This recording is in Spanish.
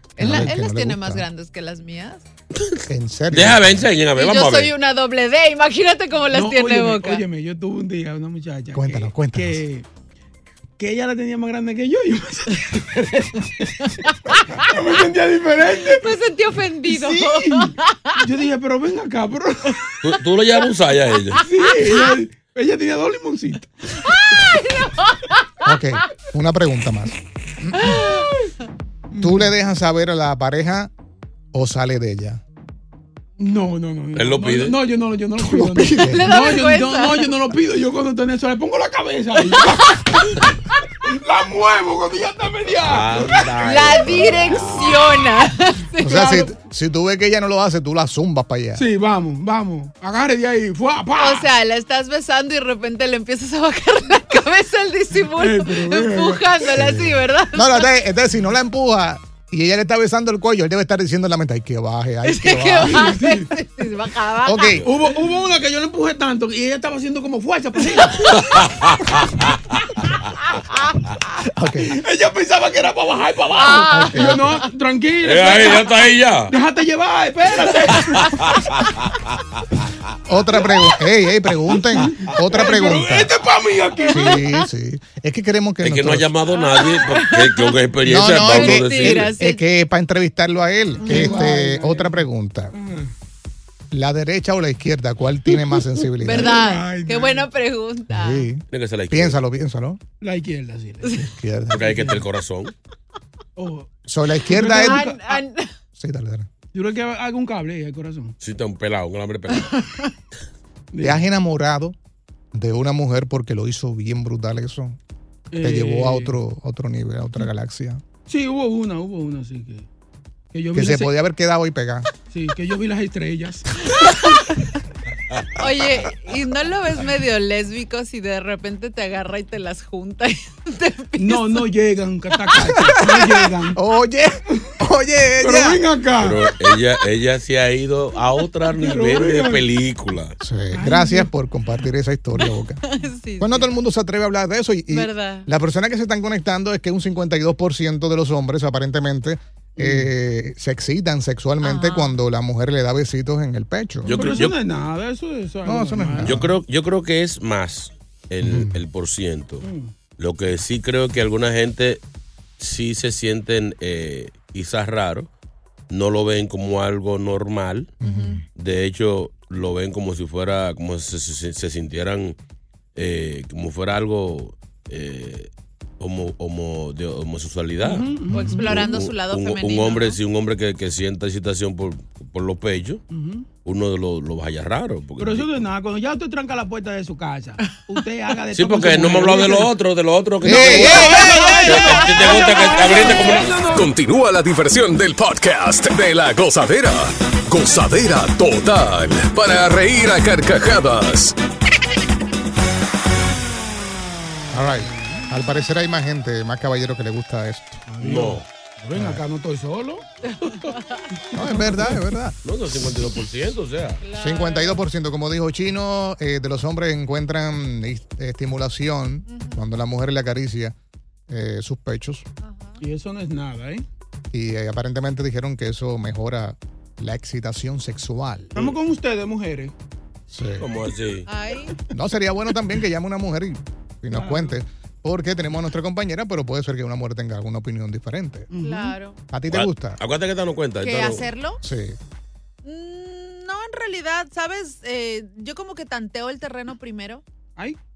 Él, la- Ay, él que no las le tiene gusta. más grandes que las mías. En serio. Deja ver, enseñen, a ver, Y vamos yo a ver. soy una doble D. Imagínate cómo las No, tiene óyeme, boca. Óyeme, yo tuve un día una muchacha. Cuéntanos, que, cuéntanos. Que, que ella la tenía más grande que yo. Y yo me sentía diferente. Yo me sentía diferente. Me sentí ofendido. Sí. Yo dije, pero ven acá, bro. Tú, tú lo llevas a un saya a ella. Sí, ella, ella tenía dos limoncitos. Ok, una pregunta más. ¿Tú le dejas saber a la pareja o sale de ella? No, no, no. no. ¿Él lo No, pide? No, yo no, yo no lo pido. no. pides? Le da No, yo, vergüenza. no, no, yo no lo pido. Yo cuando estoy en eso le pongo la cabeza. ahí. la muevo cuando ya está media. eh. La direcciona. Sí. O sea, si, si tú ves que ella no lo hace, tú la zumbas para allá. Sí, vamos, vamos. Agarre de ahí. Fuá, pa. O sea, la estás besando y de repente le empiezas a bajar la cabeza al disimulo, Eh, pero mira, empujándola así, ¿verdad? No, no, eh. entonces, entonces, si no la empuja y ella le está besando el cuello, él debe estar diciendo en la mente, ay, que baje, ay, que Que baje. baja, sí, sí, baja, baja. Ok, Hubo, hubo una que yo le empujé tanto y ella estaba haciendo como fuerza. para arriba. ok. ella pensaba que era para bajar y para Ah. abajo. Y yo, no, tranquila. Eh, ahí, ya está ahí ya. Déjate llevar, espérate. Otra pregunta. Ey, ey, pregunten. Otra pregunta. Este es para mí aquí. Sí, sí. Es que queremos que Es que no ha nosotros- llamado nadie porque que una experiencia No, no, para uno es que- decirle. Mentiras. Es que para entrevistarlo a él. Este, vaina. otra pregunta. ¿La derecha o la izquierda? ¿Cuál tiene más sensibilidad? ¿Verdad? Ay, Qué no. buena pregunta. Sí. Tiene que ser la izquierda, Piénsalo, piénsalo. La izquierda, sí. la izquierda. Izquierda. Porque hay que tener el corazón. Ojo, Ah, So, la izquierda es. An- an- Sí, dale, dale. yo creo que hago un cable ahí al corazón. Si está un pelado, un hombre pelado. ¿Te has enamorado de una mujer porque lo hizo bien brutal eso? Te Eh, llevó a otro, a otro nivel, a otra galaxia. Sí, hubo una, hubo una, sí que. Que yo vi, Que se las, podía haber quedado y pegado. sí, que yo vi las estrellas. Oye, ¿y no lo ves medio lésbico si de repente te agarra y te las junta? y te empieza- No, no llegan, catacacha. No llegan. Oye, oye, Pero ella. ven acá. Pero ella, ella se ha ido a otro nivel de película. Sí, gracias por compartir esa historia, Boca. Sí, Pues no todo el mundo se atreve a hablar de eso. Y, y Verdad. la persona que se están conectando es que un 52% de los hombres aparentemente Mm. eh, se excitan sexualmente cuando la mujer le da besitos en el pecho. Yo Pero creo, eso yo, no es nada, eso, eso es No, algo eso no es normal. nada. yo creo, yo creo que es más el, el por ciento. Lo que sí creo que alguna gente sí se sienten eh, quizás raro, no lo ven como algo normal. De hecho, lo ven como si fuera, como si se, se- se sintieran, eh, como fuera algo eh, homo- homo- de homosexualidad. O explorando un- su lado un- femenino. Un hombre, ¿no? sí, un hombre que, que sienta excitación por, por los pechos, uno lo, lo vaya raro. porque- Pero eso no es nada. Cuando ya usted tranca la puerta de su casa, usted haga eh, de sí, todo con porque su no me ha mujer. hablado de lo Olvídese- otro, de lo otro. Que ¡Ey, no te ey, gusta. ey, ey, ey! Que te- te gusta que te abriste como una- Continúa la diversión del podcast de la gozadera. Gozadera total. Para reír a carcajadas. All right. A Al parecer hay más gente, más caballeros que le gusta esto. No. Ven acá, no estoy solo. No, es verdad, es verdad. No, no, 52%, o sea. 52%, como dijo Chino, eh, de los hombres encuentran est- estimulación cuando la mujer le acaricia eh, sus pechos. Y eso no es nada, ¿eh? Y eh, aparentemente dijeron que eso mejora la excitación sexual. Estamos con ustedes, mujeres. Sí. ¿Cómo así? Ay, No, sería bueno también que llame una mujer y, y nos cuente. Porque tenemos a nuestra compañera, pero puede ser que una mujer tenga alguna opinión diferente. claro. ¿A ti te gusta? Acuérdate que te no cuenta. ¿Qué esta no- hacerlo? Sí. Mm, No, en realidad, ¿sabes? Eh, yo como que tanteo el terreno primero. Ay,